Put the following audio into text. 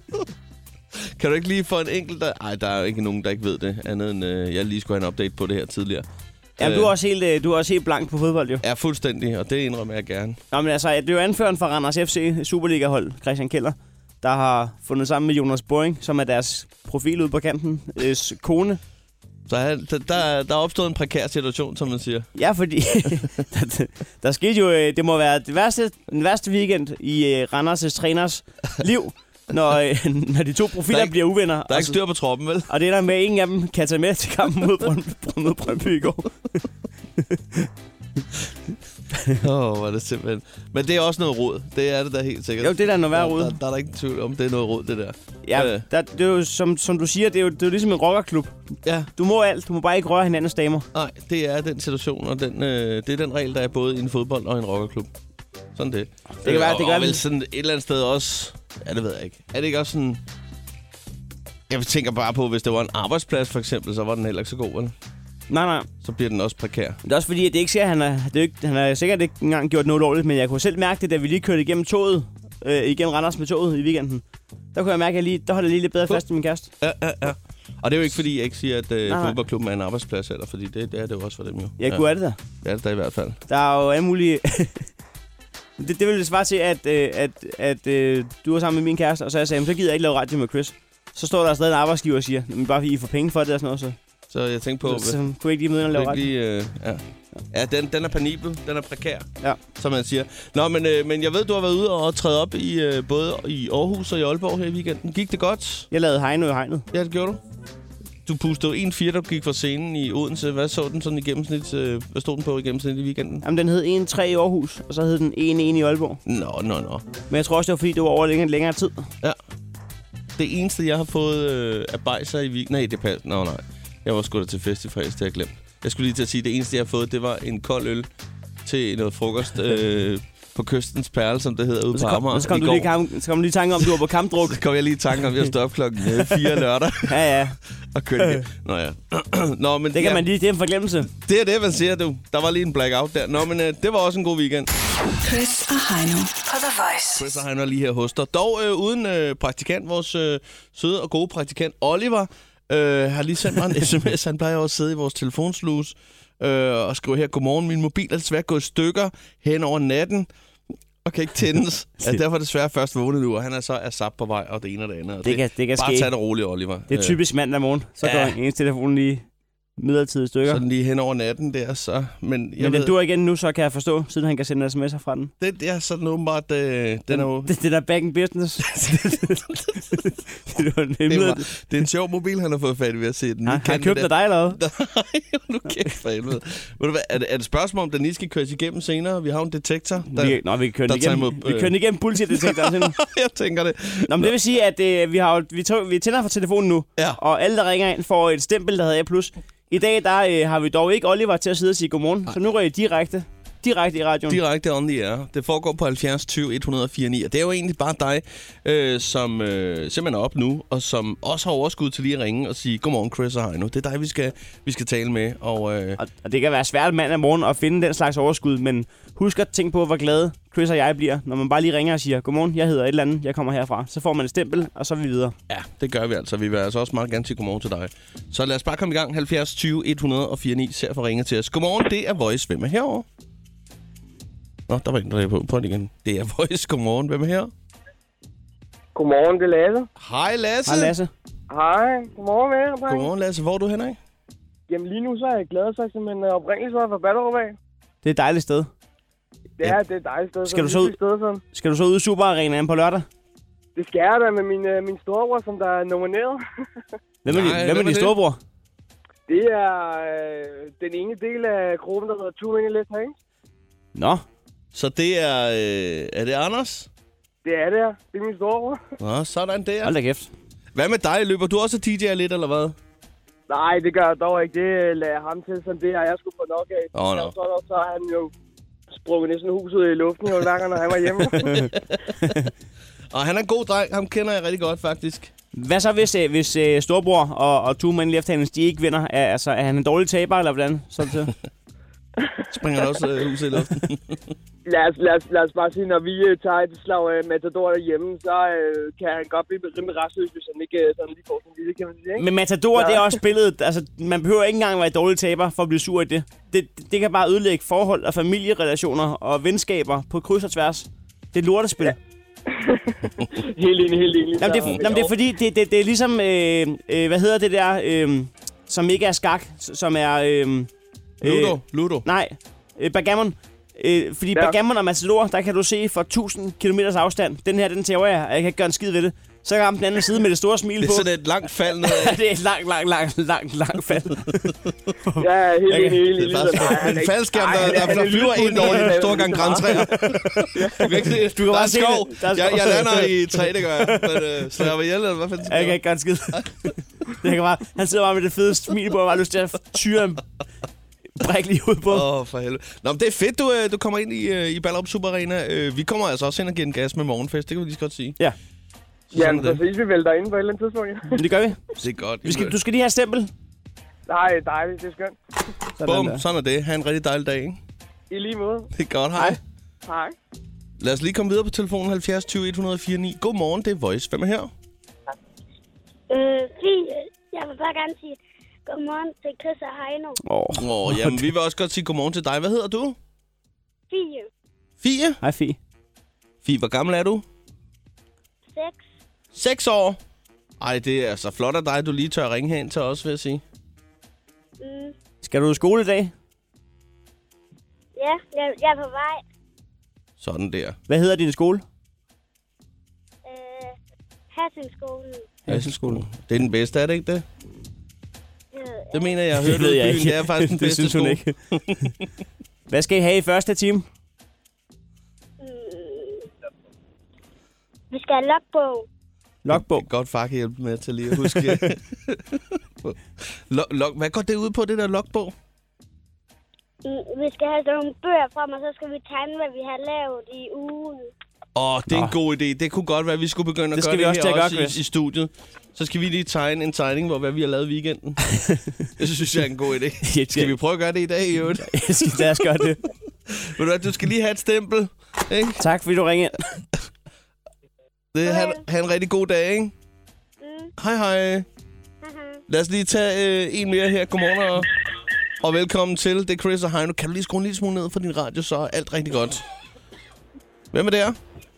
Kan du ikke lige få en enkelt... Der... Ej, der er jo ikke nogen, der ikke ved det, andet end øh, jeg lige skulle have en update på det her tidligere. Jamen, du er også helt, øh, du er også helt blank på fodbold, jo. Ja, fuldstændig, og det indrømmer jeg gerne. Nå, men altså, det er jo anføreren fra Randers FC Superliga-hold, Christian Keller, der har fundet sammen med Jonas Boring, som er deres profil ude på kanten, øh, s- kone. Så han, der, der, der er opstået en prekær situation, som man siger. Ja, fordi der, der skete jo, øh, det må være det værste, den værste weekend i øh, Randers' træners liv, når, øh, når de to profiler Der er ikke- bliver uvenner. Altså, Der er Og ikke så- styr på troppen, vel? Og det er der med, at ingen af dem kan tage med til kampen mod Brøndby, mod Brøndby i går. Åh, oh, hvor er det simpelthen... Men det er også noget rod. Det er det da helt sikkert. Jo, det er da noget værre rod. Der, der er der ikke tvivl om, det er noget rod, det der. Ja, Øh, der, det er jo, som, som du siger, det er, jo, det er jo ligesom en rockerklub. ja. Du må alt, du må bare ikke røre hinandens damer. Nej, det er den situation, og den, øh, det er den regel, der er både i en fodbold og i en rockerklub. Sådan det. Det kan være- og, det kan og være- vel sådan et eller andet sted også... Ja, det ved jeg ikke. Er det ikke også sådan... Jeg tænker bare på, hvis det var en arbejdsplads, for eksempel, så var den heller ikke så god, vel? Nej, nej. Så bliver den også prekær. Det er også fordi, at det ikke ser, at han er, det er jo ikke, han har sikkert ikke engang gjort noget lovligt, men jeg kunne selv mærke det, da vi lige kørte igennem toget, øh, igennem Randers med toget i weekenden. Der kunne jeg mærke, at jeg lige, der holdt jeg lige lidt bedre fast i min kæreste. Ja, ja, ja. Og det er jo ikke, fordi jeg ikke siger, at øh, Nej, nej. fodboldklubben er en arbejdsplads, eller, fordi det, det er det jo også for dem jo. Jeg ja. kunne have det der. Det er det da i hvert fald. Der er jo alle mulige... det, det ville svare til, at, øh, at, at øh, du var sammen med min kæreste, og så jeg sagde, "Men så gider jeg ikke lave radio med Chris. Så står der stadig en arbejdsgiver og siger, men bare fordi I får penge for det og sådan noget, så, Så jeg tænkte på... så, så kunne I ikke lige møde ind og lave Lave radio. lige, øh, ja. ja den, den er penibel, den er prekær, Ja. som man siger. Nå, men, øh, men jeg ved, du har været ude og træde op i øh, både i Aarhus og i Aalborg her i weekenden. Gik det godt? Jeg lavede Heino i hegnet. Ja, det gjorde du. Du pustede en fire, der gik fra scenen i Odense. Hvad så den sådan i gennemsnit? Øh, hvad stod den på i gennemsnit i weekenden? Jamen, den hed 1-3 i Aarhus, og så hed den 1-1 i Aalborg. Nå, nå, nå. Men jeg tror også, det var fordi, det var over længere, længere tid. Det eneste, jeg har fået øh, af bajser i weekenden... Nej, det pas. Nå, nej. Jeg var sgu da til fest i fredags, det har jeg glemt. Jeg skulle lige til at sige, at det eneste, jeg har fået, det var en kold øl til noget frokost øh, på kystens perle, som det hedder, ude Og på så kom, Amager. og så kom, i du går. lige, i kamp, så kom du lige i tanke om, at du var på kampdruk. Så kom jeg lige i tanke om, at jeg stod op klokken 4 lørdag Ja, ja. og kørte hjem. Nå ja. Nå, men Det kan ja, man lige, det er en forglemmelse. det er det, man siger, du. Der var lige en blackout der. Nå, men øh, det var også en god weekend. Chris og Heino på The Voice. Chris og Heiner lige her hos dig. Dog øh, uden øh, praktikant, vores øh, søde og gode praktikant Oliver, øh, har lige sendt mig en sms. Han plejer jo at sidde i vores telefonsluse øh, og skrive her, godmorgen, min mobil er desværre gået i stykker hen over natten og kan ikke tændes. Ja, derfor er desværre først vågnet nu, og han er så asap på vej, og det ene og det andet. Og Det kan- det kan bare ske. tag det roligt, Oliver. Det er Øh, typisk mandag morgen. Så går Ja. ja. ens telefon lige midlertidigt i stykker. Sådan lige hen over natten der, så... Men, jeg Men ved, den dur igen nu, så kan jeg forstå, siden han kan sende sms'er fra den. det, det er sådan åbenbart... Øh, den er jo... Det, det der back in business. det var en Det hemmelighed. er, bare- det er en sjov mobil, han har fået fat i ved at se den. Han, han købte af dig eller hvad? Nej, nu kæft for helvede. Ved du hvad, er, det, er det et spørgsmål, om den lige skal køres igennem senere? Vi har jo en detektor. Der, Vi, nå, vi kan køre den der tager igennem, imod, vi øh. kører den igennem politidetektoren. simpelthen. jeg tænker det. Nå, men det vil sige, at øh, vi, har, jo- vi, tog, vi tænder for telefonen nu, Ja. og alle, der ringer ind, får et stempel, der hedder A+. I dag der, øh, har vi dog ikke Oliver til at sidde og sige godmorgen, så nu rører I direkte, direkte i radioen. Direkte on the air. Det foregår på 70 20 104 9, og det er jo egentlig bare dig, øh, som øh, simpelthen er op nu, og som også har overskud til lige at ringe og sige, godmorgen Chris og Heino. Det er dig, vi skal, vi skal tale med, og... Øh, Og, og det kan være svært mandag morgen at finde den slags overskud, men husk at tænke på, hvor glade Chris og jeg bliver, når man bare lige ringer og siger, godmorgen, jeg hedder et eller andet, jeg kommer herfra. Så får man et stempel, og så er vi videre. Ja, det gør vi altså. Vi vil altså også meget gerne sige godmorgen til dig. Så lad os bare komme i gang. 70 20 104 9. Ser for ringe til os. Godmorgen, det er Voice. Hvem er herovre? Nå, der var en, der lagde på. Prøv det igen. Det er Voice. Godmorgen. Hvem er her? Godmorgen, det er Lasse. Hej Lasse. Hej Lasse. Hej, godmorgen med jer, drenge. Godmorgen Lasse. Hvor er du henne? af? Jamen lige nu så er jeg glad, så simpelthen øh, oprindeligt så er jeg fra Ballerup af. Det er et dejligt sted. Det Ja. er, det er et dejligt sted. Skal du så ud- hyggeligt Sted, sådan. Skal du så ud i Superarenaen på lørdag? Det skal jeg da med min, øh, min storebror, som der er nomineret. Hvem er, Nej, din, hvem er hvem er din det? storebror? Det er øh, den ene del af gruppen, der hedder Two Minute List Hangs. Nå, Så det er... Øh, er det Anders? Det er det her. Det er min storebror. Nå, sådan der. hold da kæft. Hvad med dig? Løber du også og DJ'er lidt, eller hvad? Nej, det gør jeg dog ikke. Det øh, lader jeg ham til, som det har jeg sgu få nok af. Åh, nå. Så, så er han jo sprunget næsten huset i luften i Hollanderen, når han var hjemme. Og han er en god dreng. Ham kender jeg rigtig godt, faktisk. Hvad så, hvis, øh, hvis øh, Storbror og, og Two Man Left Hands, de ikke vinder? Er, altså, er han en dårlig taber, eller hvordan? Sådan til. Springer han også øh, huset i luften. lad, os, lad, os, lad os bare sige, når vi øh, tager et slag af Matador derhjemme, så øh, kan han godt blive rimelig restløs, hvis han ikke øh, sådan lige får sådan en lille, kan man sige. Ikke? Men Matador, Ja. det er også spillet... Altså, man behøver ikke engang være en dårlig taber for at blive sur i det. det. Det kan bare ødelægge forhold og familierelationer og venskaber på kryds og tværs. Det er et lortespil. Ja. Mm. Helt enig, helt enig. Jamen, det, Så- er- jamen, det er fordi, det, det, det er ligesom... Øh, øh, hvad hedder det der, øh, som ikke er skak, s- som er... Øh, Ludo. Ludo. Nej, øh, Bergamon. Øh, fordi ja. Ja. Bergamon og Matador, der kan du se for 1000 km afstand. Den her, den tæver jeg, og jeg kan ikke gøre en skid ved det. Så kan den anden side med det store smil Det på. er sådan et langt fald ned. ad. det er et langt, langt, langt, langt, langt fald. Ja, helt Jeg kan- enig, helt Det enig. er faktisk Nej, han er en ikke- faldskærm, Ej, han er- der, der, han er der flyver lynhurtig, ind over han en er- stor gang grantræer. Du kan ikke se det. Du kan der bare er se det. skov. Der er skov. Jeg, jeg lander i et træ, det gør jeg. Men, øh, slår jeg mig ihjel, eller hvad fanden Jeg skal kan jeg? ikke gøre en skid. Jeg kan bare, han sidder bare med det fede smil på, og bare lyst til at tyre en brik lige ud på. Åh, oh, for helvede. Nå, men det er fedt, du, øh, du kommer ind i, øh, i Ballerup Super Arena. Øh, Vi kommer altså også ind og giver den gas med morgenfest, det kan vi lige så godt sige. Ja, Sådan Jamen, er så det. ses vi vel derinde på et eller andet tidspunkt. ja. men det gør vi. Det er godt. vi skal, du skal lige have et stempel. Nej, dejligt, det er skønt. Sådan Bum, der. sådan er det. Ha' en rigtig dejlig dag, ikke? I lige måde. Det er godt, hej. Hej. Hej. Lad os lige komme videre på telefonen 70 20 104 9. Godmorgen, det er Voice. Hvem er her? Øh, fint. Jeg vil bare gerne sige godmorgen til Chris og Heino. Åh, Åh, oh, jamen, vi vil også godt sige godmorgen til dig. Hvad hedder du? Fie, Fie. hej Fie. Fie, hvor gammel er du? 6. 6 år. Ej, det er altså flot af dig, du lige tør ringe hen til os, vil jeg sige. Mm, Skal du i skole i dag? ja, jeg, jeg er på vej. Sådan der. Hvad hedder din skole? Øh, Hassenskolen. Hasselskolen. Det er den bedste, er det ikke det? Øh, Det mener jeg, jeg hørte ude i byen. Det er faktisk den det bedste synes hun skole. ikke. Hvad skal I have i første time? mm, vi skal have logbog. Logbog. Godt far kan hjælpe med til lige at huske. log, log, hvad går det ud på, det der logbog? Mm, vi skal have sådan nogle bøger frem, og så skal vi tegne, hvad vi har lavet i ugen. Åh, oh, det er en Nå. god idé. Det kunne godt være, at vi skulle begynde at Det gøre skal vi det også til her at gøre, også Chris. i, i studiet. Så skal vi lige tegne en tegning, hvor hvad vi har lavet i weekenden. det synes jeg er en god idé. Jeg Skal vi prøve at gøre det i dag, i øvrigt? Ved Jeg skal, lad os gøre det. du hvad, du skal lige have et stempel. Ikke? Tak, fordi du ringede. Det, ha, ha' en rigtig god dag, ikke? Mm, Hej, hej. Mm-hmm. haha. Lad os lige tage øh, en mere her. Godmorgen og, og velkommen til. Det er Chris og Heino. Kan du lige skrue en lille smule ned for din radio, så er alt rigtig godt. Hvem er der? Jeg